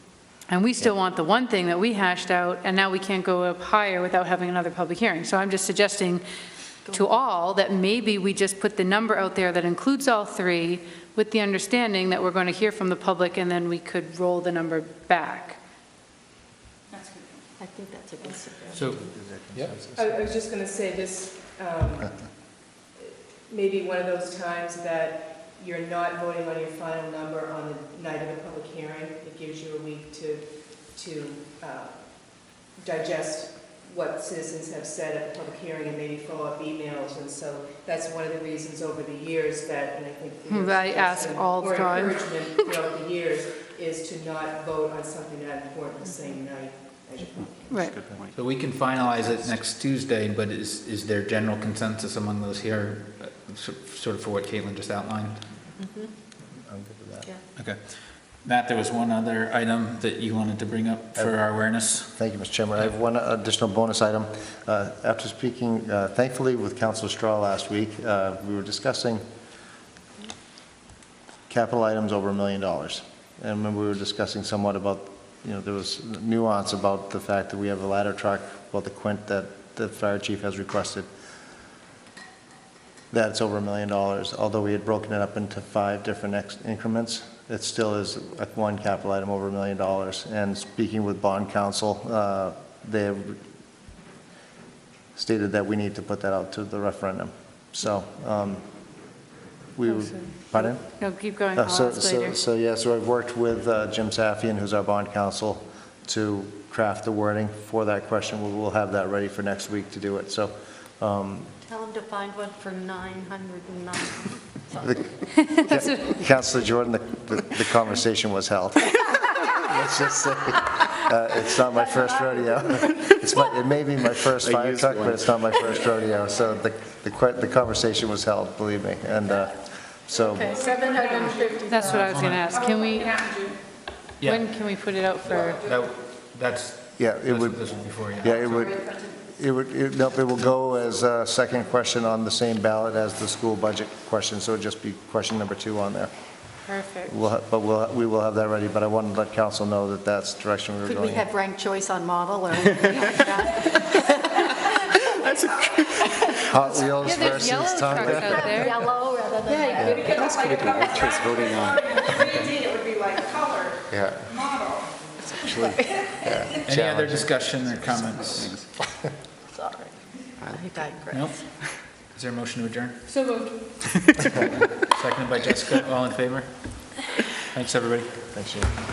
and we still want the one thing that we hashed out, and now we can't go up higher without having another public hearing. So I'm just suggesting to all that maybe we just put the number out there that includes all three, with the understanding that we're going to hear from the public, and then we could roll the number back. I think that's a good suggestion. So, yeah, I I was just going to say this, um, maybe one of those times that you're not voting on your final number on the night of the public hearing. It gives you a week to, to uh, digest what citizens have said at the public hearing and maybe follow up emails. And so that's one of the reasons over the years that, and I think. your Hmm, I ask suggestion all the time. Or encouragement throughout the years is to not vote on something that important the same night as your public Right. so we can finalize it next Tuesday, but is, is there general consensus among those here, uh, so- sort of for what Caitlin just outlined? I'm good with that. Mm-hmm. Yeah. Okay. Matt, there was one other item that you wanted to bring up for our awareness. Thank you, Mr. Chairman. I have one additional bonus item. Uh, After speaking uh, thankfully with Councilor Straw last week, uh, we were discussing capital items over a million dollars. And when we were discussing somewhat about, you know, there was nuance about the fact that we have a ladder truck, well, the Quint that the fire chief has requested, that's over a million dollars. Although we had broken it up into five different ex- increments, it still is a- one capital item over a million dollars. And speaking with bond counsel, uh, they have stated that we need to put that out to the referendum. So, um, we, would- pardon? No, keep going, I'll Uh, So, ask so, later. so, yeah, so I've worked with uh, Jim Safian, who's our bond counsel, to craft the wording for that question. We'll, we'll have that ready for next week to do it. So, um, Tell them to find one for 909. the- Counselor Jordan, the, the- the conversation was held. Let's just say, uh, it's not my first rodeo. It's my, it may be my first fire truck, but it's not my first rodeo. So the, the, que- the conversation was held, believe me. And, uh, so, That's what I was going to ask. Can we, Yeah, when can we put it out for, that, that's, yeah, it that's would. what this was before, yeah. Yeah, it would, it would, it- nope, it will go as a second question on the same ballot as the school budget question, so it'd just be question number two on there. perfect? We'll, ha- but we'll, we will have that ready, but I wanted to let council know that that's the direction we were Could we going. in. have ranked choice on model or anything like that? Hot Wheels Yeah, there's versus yellow trucks Tonka. out there. Yellow rather than Yeah, red? you could look like a color. Choice voting on. It would be like color Yeah. model. Any other discussion or comments? Sorry. I digress. Nope. Is there a motion to adjourn? So moved. Seconded by Jessica, all in favor? Thanks, everybody. Thanks,